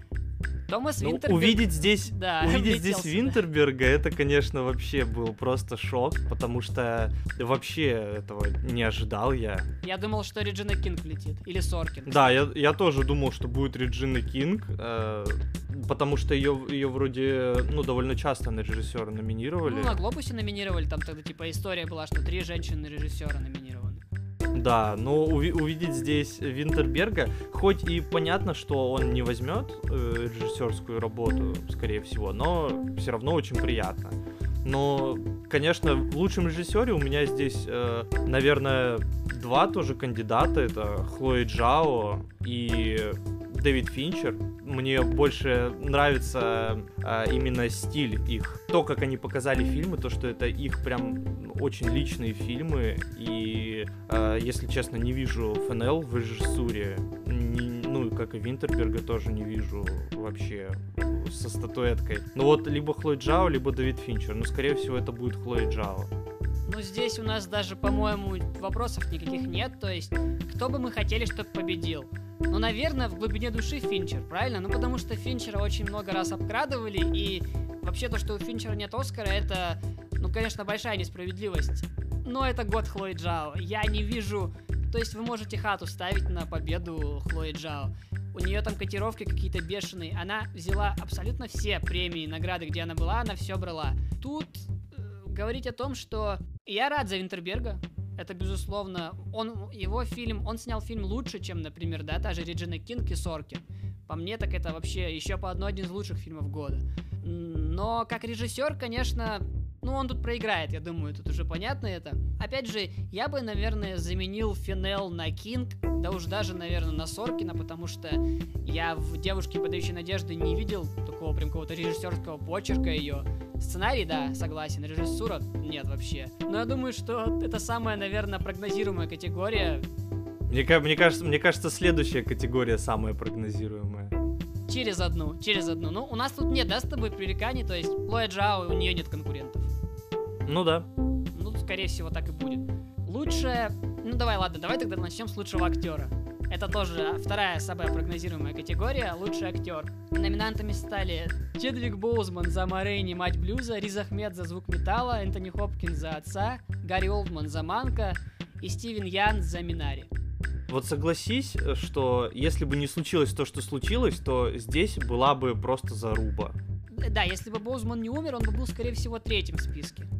Томас ну, Винтерберг... Увидеть здесь, да, увидеть здесь Винтерберга, это, конечно, вообще был просто шок, потому что вообще этого не ожидал я. Я думал, что Реджина Кинг летит, или Соркин. Да, я, я тоже думал, что будет Реджина Кинг, э, потому что ее, ее вроде, ну, довольно часто на режиссера номинировали. Ну, на Глобусе номинировали, там тогда, типа, история была, что три женщины-режиссера номинировали. Да, но уви- увидеть здесь Винтерберга, хоть и понятно, что он не возьмет э, режиссерскую работу, скорее всего, но все равно очень приятно. Но, конечно, в лучшем режиссере у меня здесь, э, наверное, два тоже кандидата. Это Хлои Джао и Дэвид Финчер. Мне больше нравится а, именно стиль их. То, как они показали фильмы, то, что это их прям очень личные фильмы. И, а, если честно, не вижу ФНЛ в режиссуре. Ну, как и Винтерберга тоже не вижу вообще со статуэткой. Ну вот, либо Хлой Джао, либо Дэвид Финчер. Но, скорее всего, это будет Хлоя Джао. Ну, здесь у нас даже, по-моему, вопросов никаких нет. То есть, кто бы мы хотели, чтобы победил? Ну, наверное, в глубине души Финчер, правильно? Ну, потому что Финчера очень много раз обкрадывали, и вообще то, что у Финчера нет Оскара, это, ну, конечно, большая несправедливость. Но это год Хлои Джао. Я не вижу... То есть вы можете хату ставить на победу Хлои Джао. У нее там котировки какие-то бешеные. Она взяла абсолютно все премии, награды, где она была, она все брала. Тут э, говорить о том, что я рад за Винтерберга, это безусловно, он, его фильм, он снял фильм лучше, чем, например, да, та же Реджина Кинг и Соркин. По мне, так это вообще еще по одной один из лучших фильмов года. Но как режиссер, конечно, ну, он тут проиграет, я думаю, тут уже понятно это. Опять же, я бы, наверное, заменил Финел на Кинг, да уж даже, наверное, на Соркина, потому что я в «Девушке, подающей надежды» не видел такого прям какого-то режиссерского почерка ее. Сценарий, да, согласен, режиссура нет вообще. Но я думаю, что это самая, наверное, прогнозируемая категория. Мне, мне, кажется, мне кажется, следующая категория самая прогнозируемая. Через одну, через одну. Ну, у нас тут нет, да, с тобой пререканий, то есть Лоя Джао, у нее нет конкурентов. Ну да. Ну, скорее всего, так и будет. Лучшее... Ну, давай, ладно, давай тогда начнем с лучшего актера. Это тоже вторая самая прогнозируемая категория — лучший актер. Номинантами стали Чедвик Боузман за Морейни «Мать блюза», Риз Ахмед за «Звук металла», Энтони Хопкинс за «Отца», Гарри Олдман за «Манка» и Стивен Ян за «Минари». Вот согласись, что если бы не случилось то, что случилось, то здесь была бы просто заруба. Да, если бы Боузман не умер, он бы был, скорее всего, третьим в списке